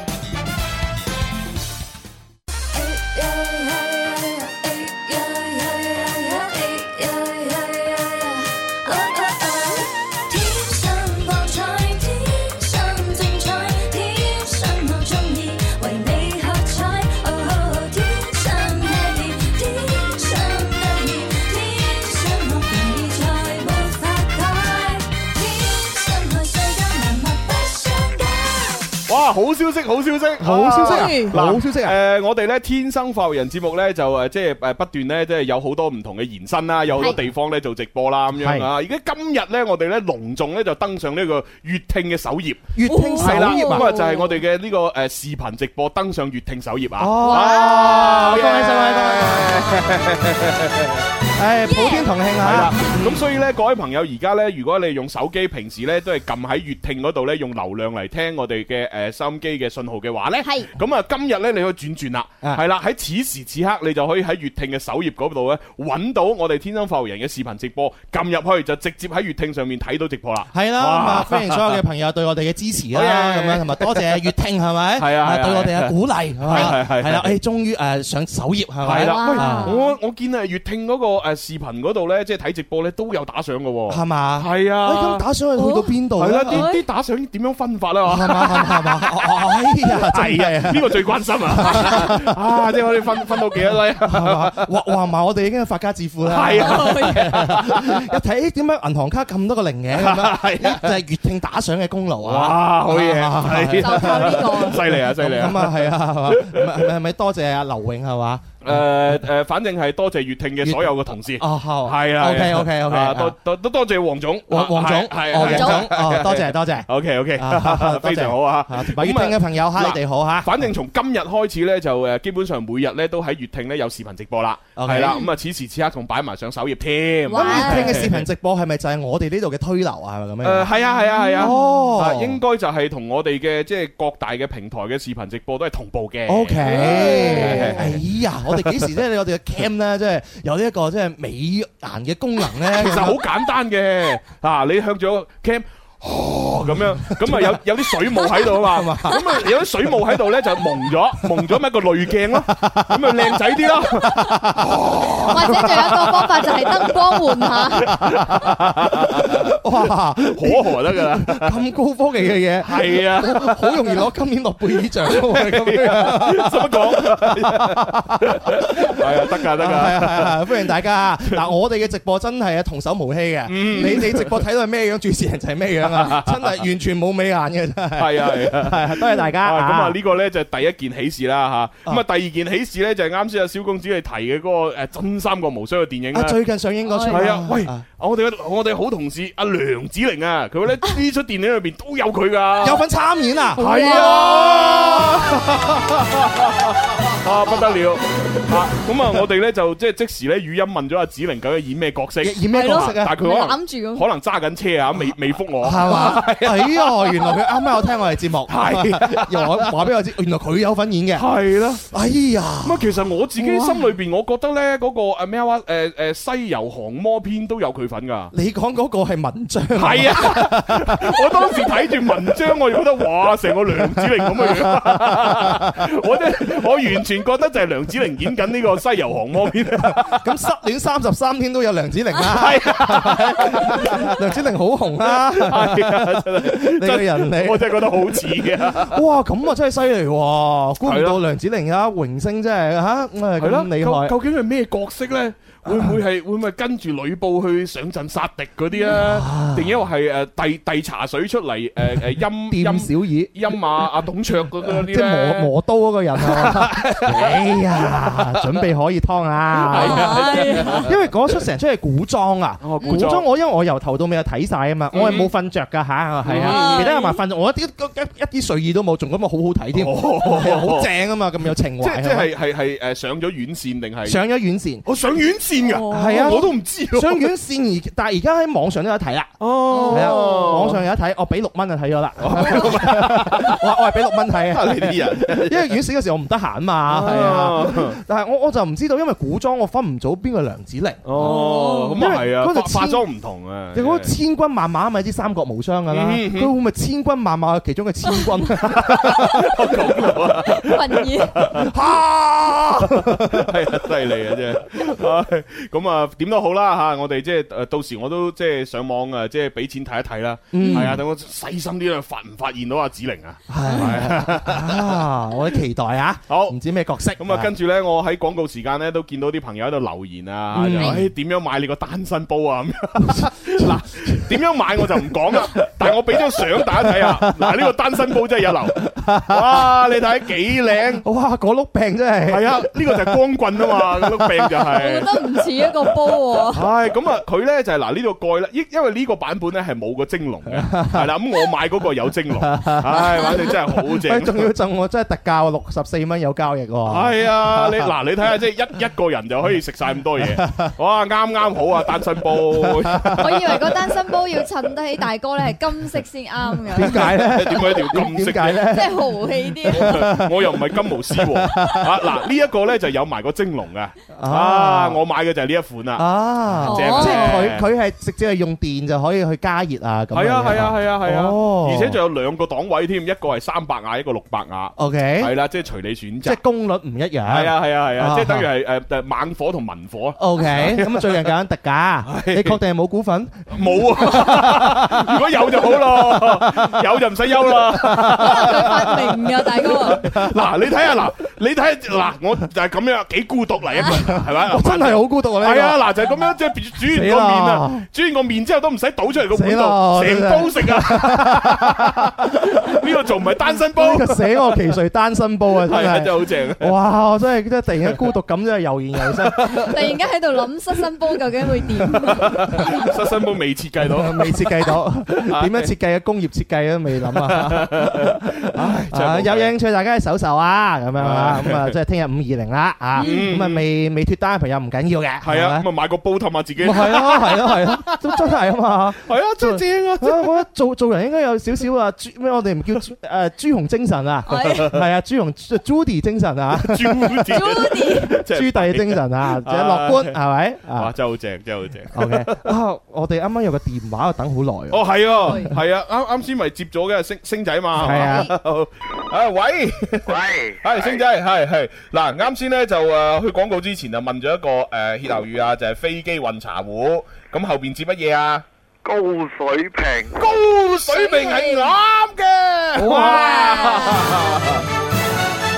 天生博彩，天生精彩，天生我中意，為你喝彩。哦，天生 happy，天生得意，天生我願意再無法改。天生愛世間，萬物不相干。哇，好消息，好消息，好消息啊！嗱好消息啊！誒，我哋咧天生發育人節目咧就誒，即係呃誒不斷咧，即係有好多唔同嘅延伸啦，有好多係地方咧做直播啦咁樣啊。而家今日咧，我哋咧隆重咧就登上呢個粵聽嘅首頁，粵聽首係啦，頁啊咁！啊就係我哋嘅呢個誒視頻直播登上粵聽首頁啊。哦，耶恭喜晒， 恭喜晒！唉，普天同慶係啦啊！，咁所以咧，各位朋友，而家咧，如果你用手機，平時咧都係撳喺粵聽嗰度咧，用流量嚟聽我哋嘅誒收音機嘅信號嘅話咧，係咁啊，今日咧你可以轉轉啦，啊係啦，喺此時此刻你就可以喺粵聽嘅首頁嗰度咧揾到我哋天生發育人嘅視頻直播，撳入去就直接喺粵聽上面睇到直播啦。係啦，哇咁啊，歡迎所有嘅朋友對我哋嘅支持啦，好嘢咁樣啊同埋多謝粵聽係咪？係啊係啊對我哋嘅鼓勵係咪？係係係係啦，誒，終於誒上首頁係咪？係啦，哇喂，我我見啊粵聽嗰個誒視頻嗰度咧，即係睇直播咧都有打賞嘅喎，係嘛？係喂，咁啊，哎打上去去到邊度係咧啦，？啲啲打賞點樣分法啊？係嘛係嘛係嘛？哦哦哎呀，真係 係啊，啊！呢個最關心 啊！啊，即係我哋分分到幾多咧？係嘛？話話埋我哋已經係發家致富啦！ 係啊，一睇咦點解銀行卡咁多個零嘅咁樣， 係啊，就係粵聽打賞嘅功勞啊！哇，好嘢，係就靠呢個犀利啊，犀利咁啊！啊係啊，係嘛？係咪係咪多謝阿劉永係嘛？诶诶，反正係多謝粵聽嘅所有嘅同事。哦，好，係啦，OK OK 啊 OK，多多多多謝黃總，黃黃總，啊係哦係黃總，哦，多謝多謝， O K O K， 啊多謝非常好啊！啊，同埋粵聽嘅朋友嗱嗨，你哋好嚇，反正從今日開始咧，就誒基本上每日咧都喺粵聽咧有視頻直播啦， OK 係啦，咁啊此時此刻仲擺埋上首頁添。咁哇粵聽嘅視頻直播係咪就係我哋呢度嘅推流啊？係咪咁誒樣？係啊係啊係啊，哦啊應該就係同我哋嘅即係各大嘅平台嘅視頻直播都係同步嘅。 O K，哎呀，我哋幾時咧？我哋嘅 cam 咧，即係有呢一個即係美顏嘅功能咧。 其實好簡單嘅，啊你向咗 cam。哦，咁樣，咁啊有有啲水霧喺度啊 嘛，咁啊有啲水霧喺度咧就蒙咗，蒙咗咪一個濾鏡咯，咁啊靚仔啲咯。 或者仲有一個方法就係燈光換下，哇，可河得噶啦，咁高科技嘅嘢，係啊，好容易攞今年諾貝爾獎喎咁樣。使乜講？係啊，得㗎得係㗎，啊係啊，歡迎大家！嗱，我哋嘅直播真係啊童叟無欺嘅，嗯你你直播睇到係咩樣，主持人就係咩樣啊， 真係完全冇美顏嘅真係。係啊係啊。係多謝大家 啊咁啊啊！呢個咧就係第一件喜事啦吓，咁啊啊第二件喜事咧就係啱先阿蕭公子你提嘅嗰個誒呃真三國無雙嘅電影啊，啦。最近上映嗰出係啊，喂，我哋嘅我哋好同事阿梁子玲啊，佢咧呢出電影裏邊都有佢噶。有份參演啊！係啊， 啊不得了啊！咁啊，我哋咧就即係即時咧語音問咗阿子玲究竟演咩角色，演咩角色但啊？ 係佢可能攬住咁。可能揸緊車啊，未未覆我。係 嘛？哎呀，原來佢啱啱有聽我哋節目，啊係又話話俾我知，原來佢有份演嘅。係啦，哎呀咁，啊，其實我自己心裏邊，我覺得咧嗰個呃誒咩話誒誒《西遊降魔篇》都有佢份 㗎。你講嗰個係文 章，係啊， 我當時睇住文章，我就覺得哇，成個梁子玲咁嘅樣， 我真我完全覺得就係梁子玲演緊呢個《西遊降魔篇》。 咁失戀三十三天都有梁子玲啦，啊 梁子玲好紅啦，係啊，真係你個人真你我真係覺得好似嘅。哇，咁啊真係犀利喎！估係唔咯到梁子玲啊，榮星真係嚇係咁咯，厲害。究究竟係咩角色咧？會唔 會係會唔會跟住呂布去上陣殺敵嗰啲啊？定抑或係誒遞遞茶水出嚟誒誒陰掂陰小耳，陰啊阿董卓嗰嗰啲即係磨咧？磨刀嗰個人 啊！哎呀，準備可以劏啊！因為嗰出成出係古裝啊，哦古古裝裝我因為我由頭到尾就睇晒啊嘛，嗯我係冇瞓着㗎吓，係啊，其他人話瞓，我一啲一啲睡意都冇，仲咁啊好好睇添，係啊好正啊嘛，咁有情哦即懷，即係係係誒上咗院線定係？上咗院線，我上院線㗎，係啊哦我都唔知喎。上院線而但係而家喺網上都有得睇啦。哦係啊，網上有得睇，我俾六蚊就睇咗啦。 我我係俾六蚊睇啊嘅， 你哦啲人因為院線嘅時候我唔得閒嘛，係 啊。但係我我就唔知道，因為古裝我分唔到邊個梁子玲。哦，咁啊係啊，因為化嗰度千化妝唔同啊。有嗰個千軍萬馬咪啲三國無雙㗎啦，嗯佢嗯會唔會千軍萬馬其中嘅千 軍？ 啊 係啊，犀利啊，真係唉咁啊，點都好啦吓，我哋即係诶，到時我都即係上網啊，即係俾錢睇一睇啦。嗯係啊，等我細心啲啦，發唔發現到阿子玲啊？係啊，我哋期待啊！好唔知咩角色咁啊，跟住咧，我喺廣告時間咧都見到啲朋友喺度留言啊，嗯就诶點樣買你個單身煲啊 咁樣。嗱，點樣買我就唔講啦，但係我俾張相大家睇下。 嗱，呢個單身煲真係一流，哇！你睇幾靚。哇，嗰碌病真係係啊，呢個就係光棍啊嘛，嗰碌病 就係。唉，咁啊，佢咧就係嗱呢度蓋咧，因因為呢個版本咧係冇個蒸籠嘅，係啦，咁我買嗰個有蒸籠，唉，反正真係好佢仲正。要贈我真係特價六十四蚊有交易喎。係啊，你嗱你睇下，即係一一個人就可以食晒咁多嘢，哇，啱啱好啊，單身煲， 我以為個單身煲要襯得起大哥咧係金色先啱點嘅， 解咧？點解一定要金色點解嘅？咧即？係豪氣啲。我又唔係金毛 獅王啊！嗱，呢一個咧就有埋個蒸籠嘅，啊，我買嘅就係呢一款啦。啊，哦即係佢佢係直接係用電就可以去加熱啊，咁樣係啊，係啊，係啊，係啊，哦而且仲有兩個檔位添，一個係三百瓦，一個六百瓦。係，OK，啦，即係隨你選即擇係。功率唔一樣，係啊係啊係啊，啊即係等於係誒誒猛火同文火， ，OK，咁啊最近揀特價，你確定係冇股份？冇啊！ 如果有就好咯，有就唔使憂啦。可能佢發明㗎，大哥。嗱，你睇下嗱，你睇嗱，我就係咁樣，幾孤獨嚟一個人， 係咪？我真係好孤獨啊！呢個系啊，，嗱就係咁樣，即係煮完死個啦面啊，煮完個面之後都唔使倒出嚟個死啦碗度，成煲食啊！ 呢個仲唔係單身煲？呢個死我其誰單身煲啊！真係啊，真係係。好正。哇！我真係真係突然間孤獨感真係油然而生，突然間喺度諗失身煲究竟會點？失身煲未 設計到，未設 計到點樣設計嘅工業設計都未諗啊！唉真係啊冇有計興趣大家去搜搜啊，咁樣啊，咁啊即係聽日五二零啦啊，嗯咁啊未未脱單嘅朋友唔緊要嘅，係啊，咪咁啊買個煲氹下自己。咪係咯係咯係咯，都真係啊嘛！係啊，真係正啊！啊我覺得做做人應該有少少啊朱咩，我哋唔叫朱 誒朱紅精神 啊，係係啊朱紅 Judy 精神啊，朱 Judy，朱棣精神 啊，即係樂觀係咪哇，啊真係好正，真係好正。 ？OK 啊，我哋啱啱有個電話等好耐啊，哦，係啊，係啊，啱啱先咪接咗嘅星星仔嘛，係啊係嘛，啊喂。 喂，系星仔，系系嗱，啱先咧就诶去廣告之前就問咗一個诶歇後語啊，就係飛機運茶壺，咁後边接乜嘢啊？高水平，高水平係啱嘅，哇！